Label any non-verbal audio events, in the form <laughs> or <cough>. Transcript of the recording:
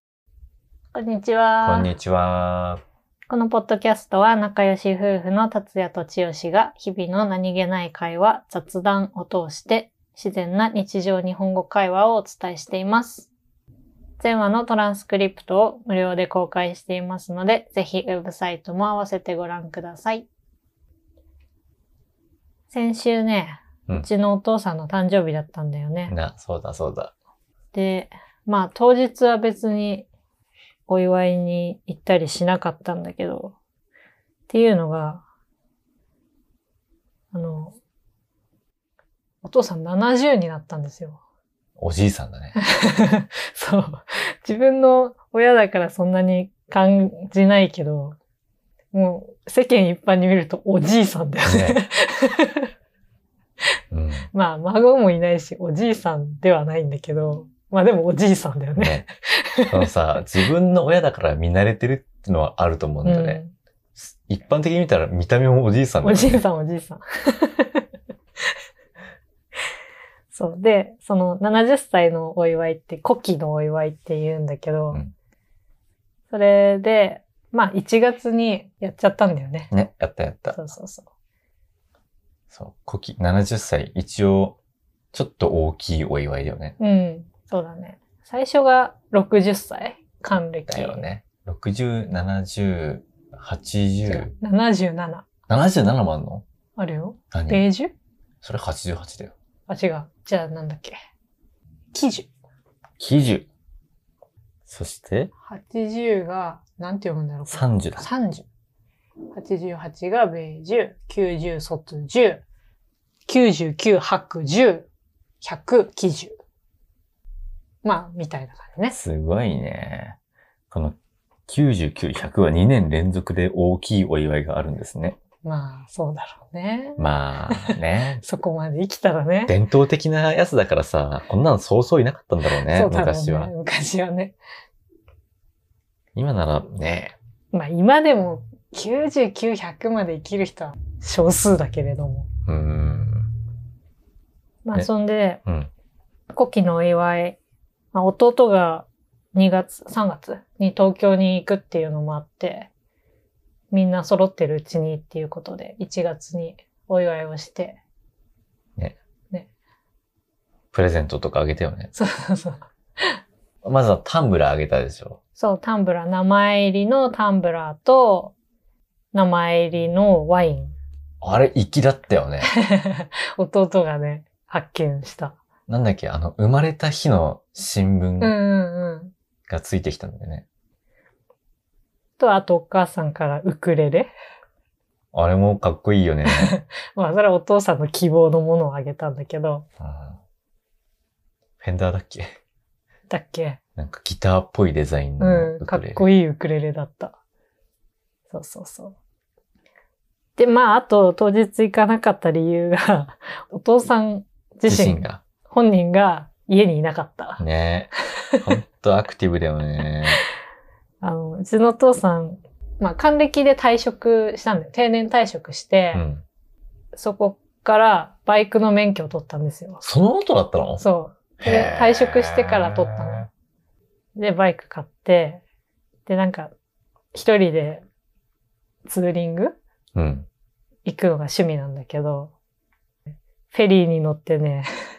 こんにちこはん。にちは。このポッドキャストは仲良し夫婦の達也と千代が日々の何気ない会話、雑談を通して自然な日常日本語会話をお伝えしています。前話のトランスクリプトを無料で公開していますので、ぜひウェブサイトも合わせてご覧ください。先週ね、うんうちのお父さんの誕生日だったんだよね。な、そうだそうだ。で、まあ当日は別にお祝いに行ったりしなかったんだけど、っていうのが、あの、お父さん70になったんです <laughs> よ。おじいさん <laughs> だね。そう。自分の親だからそんなに感じないけど、もう世間一般に見るとおじいさんだよね。ねうん。 <laughs> まあ孫もいないしおじいさんではないんだけど、まあでもおじいさんだよね。ね。そのさ、自分の親だから見慣れてるってのはあると思うんだようんね。一般的に見たら見た目もおじいさんだおよじいね。さん、おじい <laughs> さん。そう。で、その70歳のお祝いって、古希のお祝いって言うんだけど、うんそれで、まあ1月にやっちゃったんだよね。ね、やったやったそ。うそうそう。そう。古希70歳、一応、ちょっと大きいお祝いだよね。うん、そうだね。最初が60歳、還暦。だよね。60、70、80、 77。 77もあんのあるよ。何ベージュそれ88だよ。あ、違う。じゃあなんだっけ。喜寿。 90。そして、 80が、なんて読むんだろう。 30だ。 30。88が米10、90卒10、99白10、100基準。まあ、みたいな感じね。すごいね。この99、100は2年連続で大きいお祝いがあるんですね。まあ、そうだろうね。。まあね <laughs> そこまで生きたらね。伝統的なやつだからさ、こんなのそうそういなかったんだろうね、そうだろうね昔は。昔はね。今ならね、まあ、今でも99、100まで生きる人は少数だけれども。うーん。まあ、ねそんで、うん。古希のお祝い、まあ、弟が2月、3月に東京に行くっていうのもあって、みんな揃ってるうちにっていうことで、1月にお祝いをして、プレゼントとかあげたよね。そうそうそう。まずはタンブラーあげたでしょ。そう、タンブラー、名前入りのタンブラーと、名前入りのワイン。 <laughs> あれ、粋だったよね。弟がね、発見した。なんだっけ、あの、生まれた日の新うん聞うんうん。がついてきたんだよね。と、あとお母さんからウクレレ。あれもかっこい <laughs> いよね。まあ、それはお父さんの希望のものをあげたんだけど、うんフェンダーだっけだっけなんかギターっぽいデザインのうウん、かっクレレ。こいいウクレレだった。そうそうそう。で、まあ、あと当日行かなかった理由が、 <laughs> お父さん自自身、身が。本人が家にいなかった。ねえ。ほんとアクティブだ <laughs> よね。あの、うちのお父さん、まあ、還暦で退職したんだよ。定年退職して、うん。そこからバイクの免許を取ったんですよ。その後だったのそう。でへえ退職してから撮ったの。で、バイク買って、で、なんか、一人でツーリングうん。行くのが趣味なんだけど、フェリーに乗ってね、